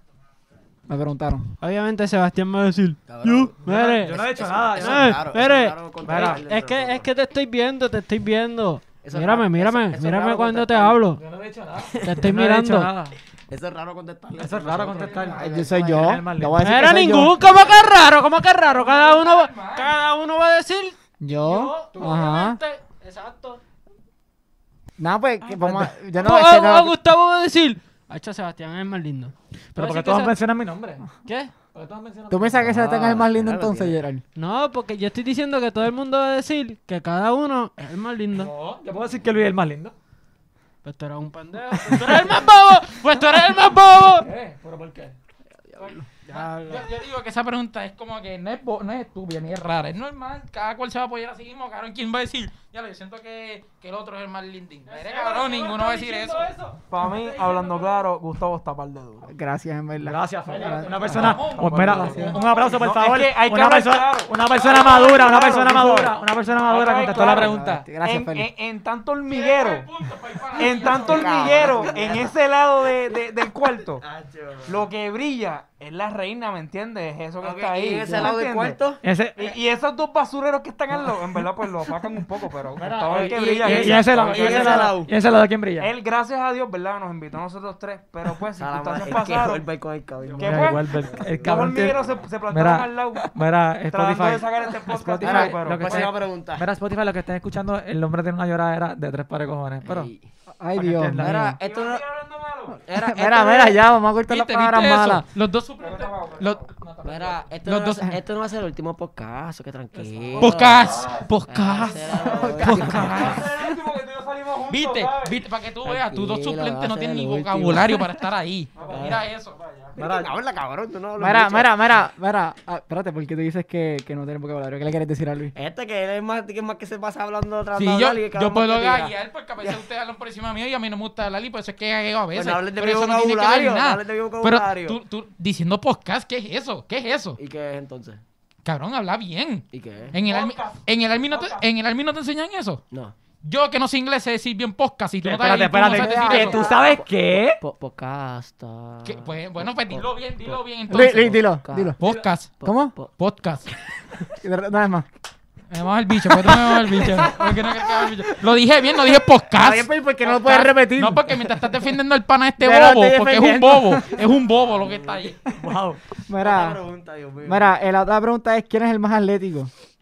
Me preguntaron. Obviamente Sebastián me va a decir. Cabrón. "Yo, mire, Yo no he hecho nada, eso yo- no- es raro, eso mire, es raro mira, contestarle Eh, es que, entre es que te estoy viendo, te estoy viendo. Eso es mírame, raro, mírame, eso- eso es mírame raro cuando te contestar. hablo. Yo no he hecho nada. Te estoy No he hecho mirando. nada. nosotros. Eso es raro contestarle. Eso es raro contestar. Yo soy yo. ¿Quién es el más yo lindo? voy a decir que Era soy yo. ningún, ¿cómo que raro? ¿Cómo que raro? Cada uno va, cada uno va a decir. Yo. tú, Ajá. obviamente, Exacto. No, pues, que vamos a- yo no O- es que no- o- o Gustavo va a decir. Hacho, Sebastián es el más lindo. Pero Voy a porque decir todos que mencionan mi nombre. Seb- ¿Qué? Porque todos mencionan ¿Tú piensas que se tenga el más lindo Ah, claro, entonces, tiene. Gerald? No, porque yo estoy diciendo que todo el mundo va a decir que cada uno es el más lindo. No, yo puedo decir que Luis es el más lindo. Pues tú eres un pendejo. Pues tú eres el más bobo. Pues tú eres el más bobo. ¿Qué? ¿Pero por qué? Yo, yo digo que esa pregunta es como que no es, bo- no es estúpida ni es rara, es normal. Cada cual se va a apoyar a sí mismo, cabrón. ¿Quién va a decir? Ya lo, yo siento que, que el otro es el más lindín. Mire, cabrón, ninguno va a decir eso. Para mí, hablando claro, Gustavo está par de duro. Gracias, en verdad. Gracias, Feli. Una persona. Oh, mira, Gracias. un aplauso, por No, favor. es que hay que Una hablar persona, claro. una persona Hay que hablar madura, una claro, persona por madura, favor. una persona Hay que madura hablar contestó la claro. pregunta. Gracias, en, Feli. en- en tanto hormiguero, en tanto Cabrón, hormiguero, puñeta. en ese lado de, de- del cuarto, Ah, lo que brilla es la reina, ¿me entiendes? Es Eso que Ok, está ahí. ¿Y ¿me ese lado del entiendes? cuarto? Ese, Y, y esos dos basureros que están en lo, en verdad, pues lo opacan un poco, pero Gustavo es el que y- brilla. y, aquí. y ese lado, Ok, y ese ese lado, lado. y ese lado, ¿quién brilla? Él, gracias a Dios, ¿verdad? Nos invitó a nosotros tres, pero pues Salamá, circunstancias el que pasaron. vuelve con el cabello. ¿Qué Mira, fue? igual, el- el Los cabrón tiene- hormigueros se, se plantaron Mira, al lado, mira, tratando de Spotify. sacar este podcast, Spotify, pero... lo que Pues sea. iba a preguntar. Mira, Spotify, lo que estén escuchando, el hombre tiene una lloradera de tres pares de cojones. Pero, Ey. Para Ay, que Dios. entiendan. Mira, Mira, esto no... hablando malo? Era, mira, mira, ya, vamos a cortar las ¿Viste? palabras ¿Viste eso? malas. Los dos suplentes. Los, Mira, esto, Los no dos- va a ser- esto no va a ser el último podcast, así que tranquilo. podcast, Ah, podcast, será el último. podcast. Era el último que tú y yo salimos juntos, Viste, ¿sabes? viste, para que tú veas, tus dos Tranquilo, va suplentes a no ser tienen el ni último. vocabulario para estar ahí. Ah, Mira eso. Habla, cabrón, tú no hablas Mira, mucho. mira, mira, mira. Ah, espérate, ¿por qué tú dices que, que no tenemos vocabulario? ¿Qué le quieres decir a Luis? Este que él es más que, es más que se pasa hablando tras Sí, de yo, hablar y que yo cada puedo uno te tira. gaguear porque a veces ustedes hablan por encima mío y a mí no me gusta hablar y por eso es que gagueo a veces. Pues no hables de pero mi eso no tiene que ver vocabulario, no nada. hables de mi Pero vocabulario. tú, tú diciendo podcast, ¿qué es eso? ¿Qué es eso? ¿Y qué es entonces? Cabrón, habla bien. ¿Y qué es? En el, army, en, el army no te, en el army no te enseñan eso. No. Yo que no sé inglés sé decir bien podcast y tú no espérate, sabes- tú no espérate, sabes que decir eso. tú sabes qué. Po- Podcasta. Que- pues, bueno, pues dilo bien, dilo bien Luis, entonces. Luis, dilo, Podcast. dilo. Podcast, Po- ¿Cómo? po- podcast. Una vez más. Me mamas el bicho, ¿por qué tú me mamas el bicho? ¿Por qué no crees que me mamas el bicho? Lo dije bien, lo dije podcast. Está pues, bien, ¿Por qué no lo puedes repetir? No, pues- porque mientras estás defendiendo el pana este Pero bobo, estoy porque es un defendiendo. bobo, es un bobo lo que está ahí. Wow. Otra Mira, pregunta, Dios mío. mira, eh, la otra pregunta es: ¿quién es el más atlético?